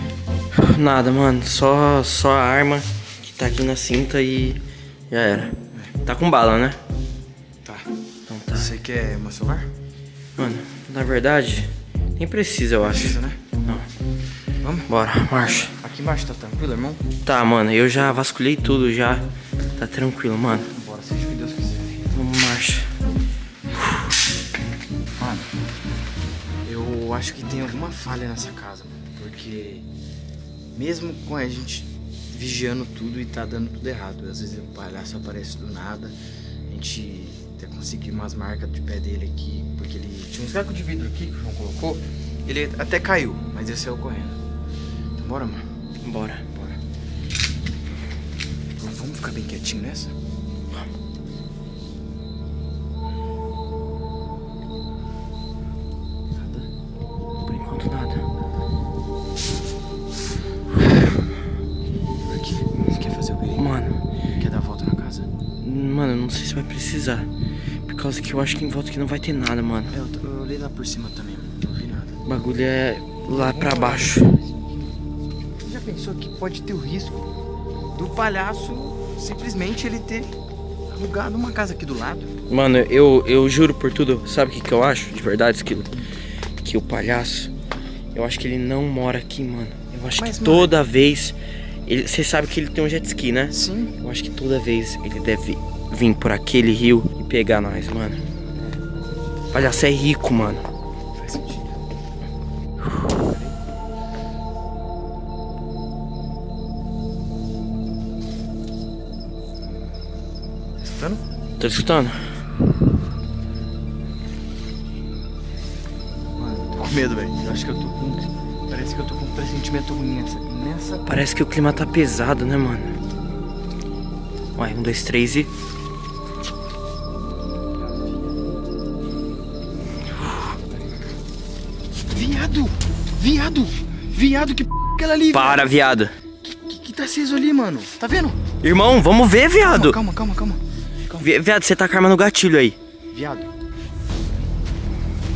Nada, mano. Só, só a arma que tá aqui na cinta e já era. Tá com bala, né? Tá. Então tá. Você quer meu celular? Mano, na verdade, nem precisa, eu acho. Precisa, né? Não. Vamos? Bora, marcha. Aqui embaixo tá tranquilo, irmão? Tá, mano, eu já vasculhei tudo já. Tá tranquilo, mano. Bora, seja o que Deus quiser. Vamos, marcha. Mano, eu acho que tem alguma falha nessa casa, mano. Porque mesmo com a gente vigiando tudo e tá dando tudo errado, às vezes o palhaço aparece do nada, a gente até conseguiu umas marcas de pé dele aqui, porque ele tinha uns cacos de vidro aqui que o João colocou, ele até caiu, mas ele saiu correndo. Bora, mano. Bora. Bora. Vamos ficar bem quietinho nessa? Por enquanto nada. Por aqui. Você quer fazer o perigo? Mano, Quer dar a volta na casa? mano, eu não sei se vai precisar. Por causa que eu acho que em volta aqui não vai ter nada, mano. É, eu, eu olhei lá por cima também, mano. Não vi nada. O bagulho é lá pra baixo. Pensou que pode ter o risco do palhaço simplesmente ele ter alugado uma casa aqui do lado? Mano, eu, eu juro por tudo, sabe o que, que eu acho? De verdade, Esquilo? Que o palhaço, eu acho que ele não mora aqui, mano. Eu acho Mas, que mano- toda vez. Você sabe que ele tem um jet ski, né? Sim. Eu acho que toda vez ele deve vir por aquele rio e pegar nós, mano. O palhaço é rico, mano. Tá escutando? Mano, tô com medo, velho. Eu acho que eu tô com. Parece que eu tô com um pressentimento ruim nessa. nessa... Parece que o clima tá pesado, né, mano? Vai, um, dois, três e. Viado! Viado! Viado, que p... aquela ali? Para, viado. Que, que tá aceso ali, mano? Tá vendo? Irmão, vamos ver, viado. Calma, calma, calma. Vi- Viado, você tá com a arma no gatilho aí. Viado.